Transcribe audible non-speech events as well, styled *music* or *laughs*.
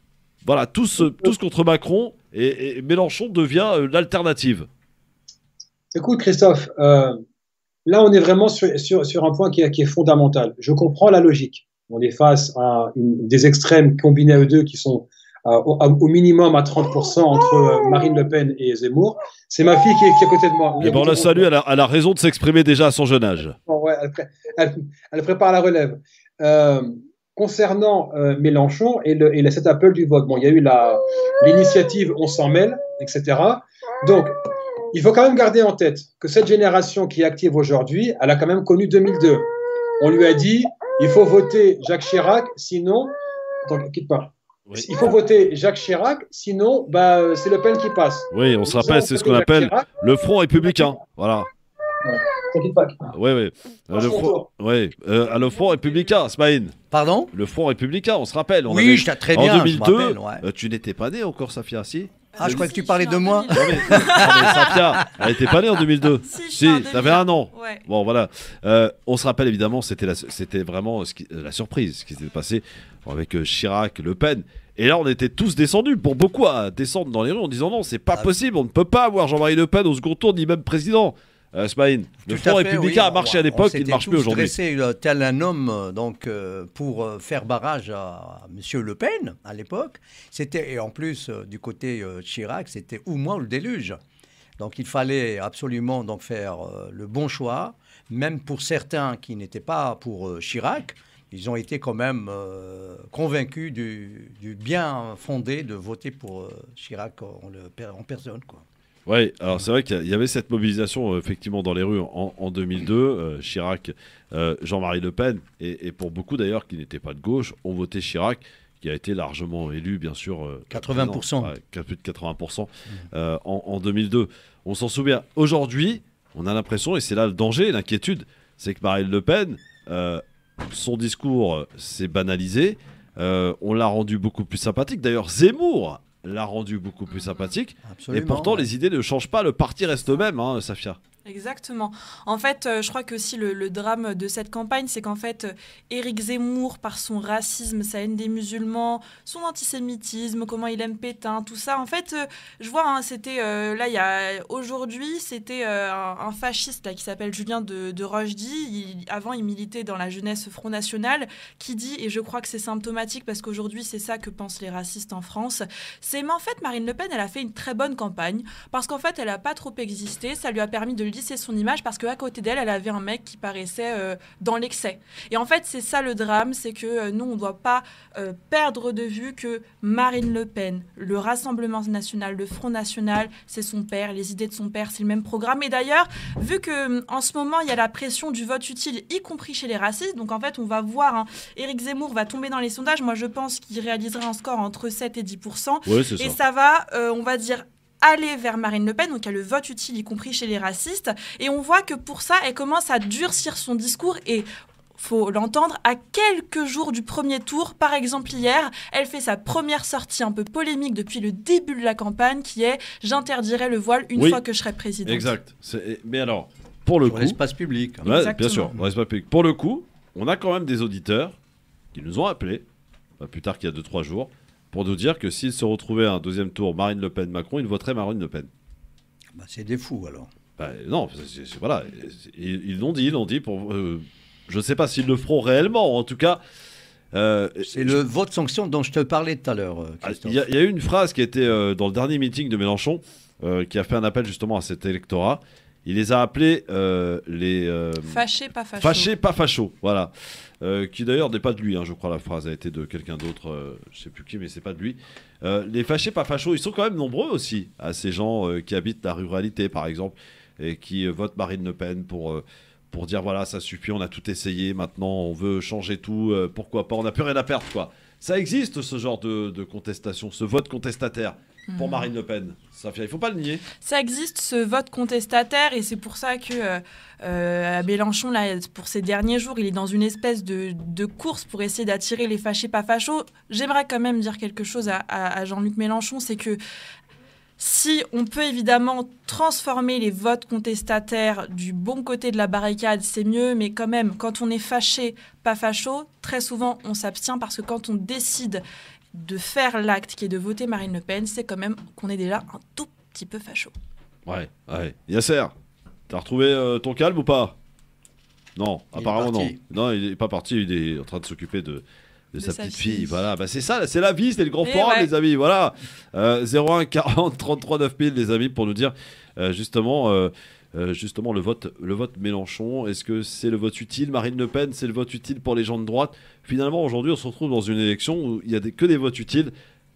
voilà tous, tous contre Macron et, Mélenchon devient euh, l'alternative. Écoute, Christophe, euh, là, on est vraiment sur, sur, un point qui est, qui est fondamental. Je comprends la logique. On est face à des extrêmes combinés à eux deux qui sont euh, au, au minimum à 30% entre euh, Marine Le Pen et Zemmour. C'est ma fille qui est, qui est à côté de moi. Oui, et ben on la salue, elle a, elle a raison de s'exprimer déjà à son jeune âge. Bon, ouais, elle, pré- elle- elle prépare la relève. Euh, concernant euh, Mélenchon et, le, et set appel du vote, bon, il y a eu l'initiative On s'en mêle, etc. Donc, il faut quand même garder en tête que cette génération qui est active aujourd'hui, elle a quand même connu 2002. On lui a dit, il faut voter Jacques Chirac, sinon... Attends, quitte pas. Il faut voter Jacques Chirac, sinon bah, euh, c'est Le Pen qui passe. Oui, on se rappelle, c'est ce qu'on appelle Chirac. le Front républicain. Voilà. t'inquiète pas. Ouais, ouais. Euh, le front, ouais. Euh, à le Front républicain, Smaïn. Pardon? Le Front républicain, on se rappelle. on Oui, avait- je t'ai- très en bien, je me 2002, rappelle, ouais. euh, tu n'étais pas né encore, Safia, si? Ah, je croyais que tu parlais de moi. Non, mais, non, mais Safia, elle était pas née en 2002. *laughs* Si, t'avais un an. Ouais. Bon, voilà. Euh, on se rappelle évidemment, c'était la- c'était vraiment ce qui- la surprise, ce qui s'était passé avec euh, Chirac, Le Pen. Et là, on était tous descendus, pour beaucoup, à descendre dans les rues en disant non, c'est Ah pas possible, on ne peut pas avoir Jean-Marie Le Pen au second tour, ni même président. Euh, Smaïn, le Front républicain oui. a marché à l'époque, il ne marche plus aujourd'hui. dressés, euh, tel un homme euh, donc euh, pour faire barrage à Monsieur Le Pen à l'époque. C'était et en plus du côté Chirac, c'était ou moi ou le déluge. Donc il fallait absolument donc faire le bon choix, même pour certains qui n'étaient pas pour Chirac. Ils ont été quand même euh, convaincus du, du bien fondé de voter pour euh, Chirac en, en personne. Quoi. Oui, alors c'est vrai qu'il y avait cette mobilisation euh, effectivement dans les rues en, en 2002. euh, Chirac, euh, Jean-Marie Le Pen, et, et pour beaucoup d'ailleurs qui n'étaient pas de gauche, ont voté Chirac, qui a été largement élu, bien sûr. euh, 80%. président, ouais, plus de 80% euh, en, en 2002. On s'en souvient. Aujourd'hui, on a l'impression, et c'est là le danger, l'inquiétude, c'est que Marine Le Pen, son discours s'est banalisé. On l'a rendu beaucoup plus sympathique. D'ailleurs, Zemmour l'a rendu beaucoup plus sympathique. Absolument, et pourtant, ouais. les idées ne changent pas. Le parti reste le même, hein, Safia. Exactement. En fait, euh, je crois que aussi le, drame de cette campagne, c'est qu'en fait, euh, Éric Zemmour, par son racisme, sa haine des musulmans, son antisémitisme, comment il aime Pétain, tout ça, en fait, euh, je vois, hein, c'était là, il y a aujourd'hui, c'était un, fasciste qui s'appelle Julien de, de Rochedy. Il- avant, il militait dans la jeunesse Front National, qui dit, et je crois que c'est symptomatique parce qu'aujourd'hui, c'est ça que pensent les racistes en France, c'est mais en fait, Marine Le Pen, elle a fait une très bonne campagne parce qu'en fait, elle a pas trop existé. Ça lui a permis de lisser son image parce qu'à côté d'elle, elle avait un mec qui paraissait euh, dans l'excès. Et en fait, c'est ça le drame, c'est que euh, nous, on ne doit pas euh, perdre de vue que Marine Le Pen, le Rassemblement national, le Front national, c'est son père, les idées de son père, c'est le même programme. Et d'ailleurs, vu que en ce moment, il y a la pression du vote utile, y compris chez les racistes, donc en fait, on va voir, hein, Éric Zemmour va tomber dans les sondages. Moi, je pense qu'il réalisera un score entre 7 et 10 Ouais, c'est Et ça. ça va, on va dire aller vers Marine Le Pen, donc il y a le vote utile, y compris chez les racistes. Et on voit que pour ça, elle commence à durcir son discours et faut l'entendre, à quelques jours du premier tour, par exemple hier, elle fait sa première sortie un peu polémique depuis le début de la campagne, qui est « j'interdirai le voile une Oui. fois que je serai présidente ». Exact. C'est- Mais alors, pour le Sur coup. l'espace public. Ouais, bien sûr, dans l'espace public. Pour le coup, on a quand même des auditeurs qui nous ont appelés, pas plus tard qu'il y a 2-3 jours, pour nous dire que s'il se retrouvait à un deuxième tour Marine Le Pen-Macron, il voterait Marine Le Pen. Bah, c'est des fous alors. Bah, non, c'est- c'est- voilà, ils l'ont dit, ils l'ont dit. Pour, euh, je ne sais pas s'ils le feront réellement, en tout cas. euh, C'est le vote sanction dont je te parlais tout à l'heure, euh, ah, Christophe. Il y, a- eu une phrase qui était euh, dans le dernier meeting de Mélenchon, qui a fait un appel justement à cet électorat. Il les a appelés euh, les. euh, Fâchés, pas fachos. Fâchés, pas fachos, voilà. Euh, qui d'ailleurs n'est pas de lui, hein, je crois, la phrase a été de quelqu'un d'autre, je sais plus qui, mais c'est pas de lui. Les fâchés, pas fachos, ils sont quand même nombreux aussi, à ces gens qui habitent la ruralité, par exemple, et qui votent Marine Le Pen pour, pour dire voilà, ça suffit, on a tout essayé, maintenant on veut changer tout, pourquoi pas, on n'a plus rien à perdre, quoi. Ça existe, ce genre de, de contestation, ce vote contestataire pour Mhm. Marine Le Pen. Safia, il faut pas le nier. Ça existe, ce vote contestataire, et c'est pour ça que euh, euh, à Mélenchon, là, pour ces derniers jours, il est dans une espèce de, de course pour essayer d'attirer les fâchés pas fachos. J'aimerais quand même dire quelque chose à, à- à Jean-Luc Mélenchon, c'est que si on peut évidemment transformer les votes contestataires du bon côté de la barricade, c'est mieux, mais quand même, quand on est fâché, pas facho, très souvent on s'abstient parce que quand on décide de faire l'acte qui est de voter Marine Le Pen, c'est quand même qu'on est déjà un tout petit peu facho. Ouais, ouais. Yasser, t'as retrouvé euh, ton calme ou pas? Non, Il apparemment non. Non, il est pas parti, il est en train de s'occuper de, de sa, sa petite fille. fille. Voilà, bah c'est ça, c'est la vie, c'est le grand Eh forum, ouais. les amis. Voilà. Euh, 01 40 33 9000, les amis, pour nous dire euh, justement. Euh, justement le vote, le vote Mélenchon, est-ce que c'est le vote utile? Marine Le Pen, c'est le vote utile pour les gens de droite? Finalement, aujourd'hui, on se retrouve dans une élection où il y a que des votes utiles,